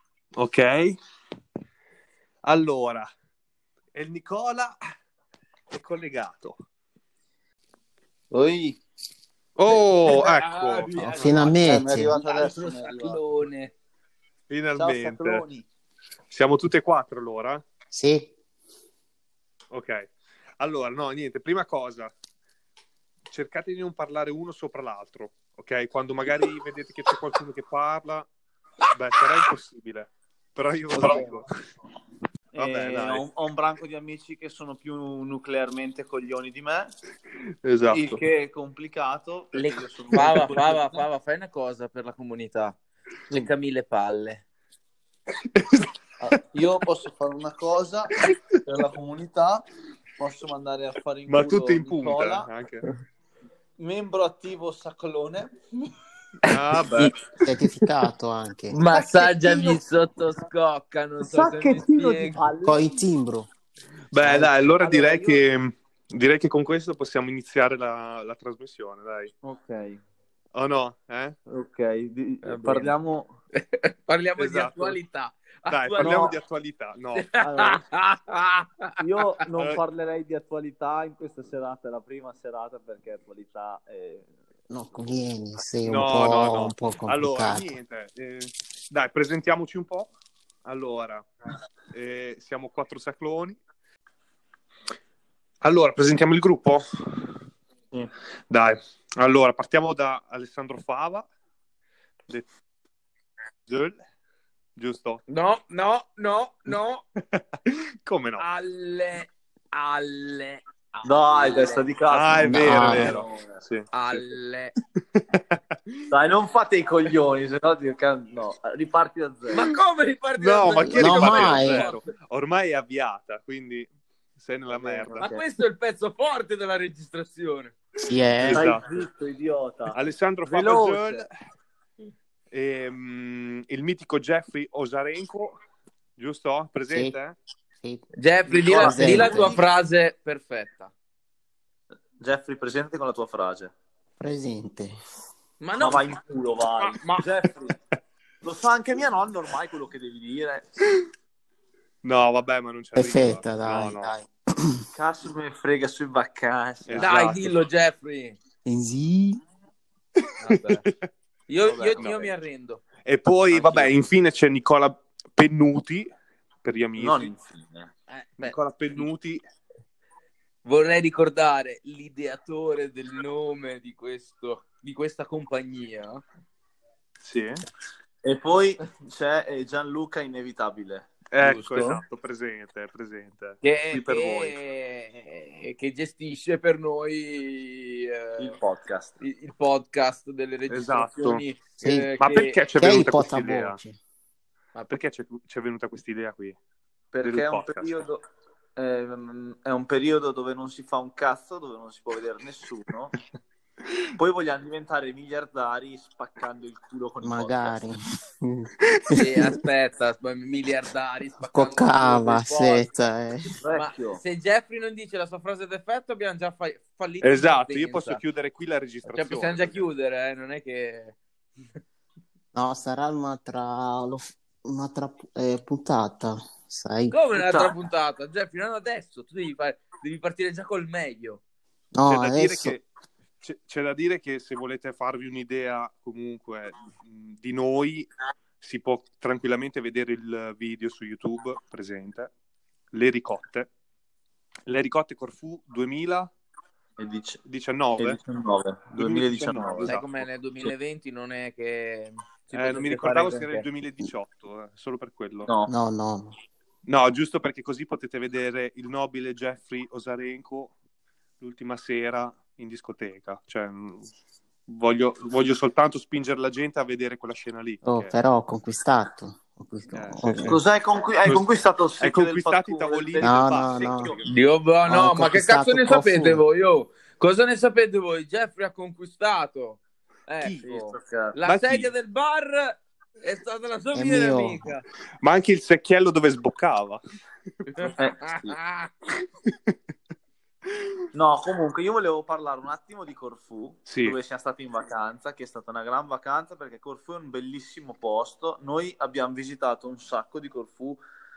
Ok. Allora, e il Nicola è collegato. Oi, Oh, Bravi, ecco, eh. eh, mi è Finalmente. arrivato adesso. Altro mi è arrivato. sacchilone. Ciao finalmente. Sacroni. Siamo tutte e quattro allora? Sì. Ok. Allora, no, niente, prima cosa, cercate di non parlare uno sopra l'altro, ok? Quando magari vedete che c'è qualcuno che parla, beh, sarà impossibile. Però io ve lo dico. Vabbè, Eh, dai. ho, ho un branco di amici che sono più nuclearmente coglioni di me, il Esatto. che è complicato. perché Le- io sono Fava, molto Fava, coglione. Fava, fai una cosa per la comunità. Lecca mille palle. Ah, Io posso fare una cosa per la comunità, posso mandare a fare in Ma culo tutte in punta. Nicola, Anche. membro attivo Saccolone. Ah, beh. Certificato anche. Massaggiami sotto scocca, non so se mi spiego. Coi timbro. Beh, dai, allora Cioè, direi, Allora, io- che, direi che con questo possiamo iniziare la, la trasmissione, dai. Ok, O no? Eh? ok, di- Va bene. parliamo... Parliamo di Esatto. attualità. Dai, Attualità. parliamo Ah, no. di attualità. No, Allora, io non Allora- parlerei di attualità in questa serata, è la prima serata perché attualità è... No, vieni, sei un, No, po', no, no. un po' complicato. allora, niente. eh, dai, presentiamoci un po'. Allora, eh, siamo quattro sacloni. Allora, presentiamo il gruppo? Sì. Dai, allora, partiamo da Alessandro Fava. De- Del- Giusto? No, no, no, no. Come Ah, no? Alle, alle, alle. Dai, testa di cazzo. Ah, è vero, è vero. Sì. Alle. Dai, non fate i coglioni, se no, ti- no, riparti da zero. Ma come riparti No, da zero? ma chi è No, riparte da mai. zero? Ormai è avviata, quindi sei nella merda. Ma questo è il pezzo forte della registrazione. Sì, eh, è Stai Esatto. zitto, idiota. Alessandro Veloce. Fabagel, ehm, il mitico Jeffrey Osarenko, giusto? Presente? sì. Jeffrey, di la, Presente. di la tua frase perfetta. Jeffrey, presente con la tua frase. presente. Ma Ma no, vai in culo, vai. Ma- ma- Jeffrey, lo sa anche mia nonna ormai quello che devi dire. No, vabbè, ma non c'è Perfetta, dai, dai. Cazzo me ne frega sui vacanze. Esatto. dai, dillo, Jeffrey. Sì. Vabbè. Io, Vabbè, io- no. io mi arrendo. E poi, Anch'io. vabbè, infine c'è Nicola Pennuti, per gli amici. Non infine. Eh, beh, Nicola Pennuti, vorrei ricordare l'ideatore del nome di, questo, di questa compagnia. sì. E poi c'è eh, Gianluca Inevitabile. Ecco, Giusto. esatto, presente, presente. Che, Qui per che- che gestisce per noi eh, Il il, podcast. Esatto. il podcast delle registrazioni. Sì. eh, Ma che- perché c'è Che è il venuta questa idea? portavoce. Ma perché c'è, c'è venuta questa idea qui? Del Perché è un podcast. periodo... ehm, È un periodo dove non si fa un cazzo, dove non si può vedere nessuno. Poi vogliamo diventare miliardari spaccando il culo con i Magari. podcast. Sì, eh, aspetta, sp- miliardari. spaccano Coccava, il mondo dei setta. eh. podcast. Vecchio. Ma se Jeffrey non dice la sua frase d'effetto, abbiamo già fa- fallito. in Esatto, io partenza. posso chiudere qui la Cioè, registrazione. possiamo già chiudere, eh, non è che... No, sarà un'altra, lo- un'altra eh, puntata, sai? Come un'altra Puttana. puntata? Cioè, fino ad adesso tu devi, fare- devi partire già col meglio. No, c'è, da dire adesso... che, c'è, c'è da dire che se volete farvi un'idea comunque mh, di noi, si può tranquillamente vedere il video su YouTube presente, Le ricotte, Le ricotte Corfu 2019. E dice... 2019. 2019. Sai Esatto. com'è nel 2020 non è che... si Eh, non mi potesse ricordavo fare se era il perché- 2018, eh, solo per quello. No. No, no, No, giusto perché così potete vedere il nobile Jeffrey Osarenko l'ultima sera in discoteca. Cioè, mh, voglio, voglio soltanto spingere la gente a vedere quella scena lì. Oh, che- però ho conquistato. Ho conquist- Eh, ho- sì, sì. Cos'hai conqui- hai Cos- conquistato il Hai secchio del conquistato i fattore? tavolini No, del no, Bassi. no. Dio, boh, no, Ho ma che conquistato cazzo ne Corfu. sapete voi? oh? Cosa ne sapete voi? Jeffrey ha conquistato. Sì, Ecco. sto cazzo. La Ma chi? sedia del bar è stata la sua È migliore mio. amica. Ma anche il secchiello dove sboccava. Eh, sì. No, comunque io volevo parlare un attimo di Corfù, Sì. dove siamo stati in vacanza, che è stata una gran vacanza perché Corfù è un bellissimo posto. Noi abbiamo visitato un sacco di Corfù,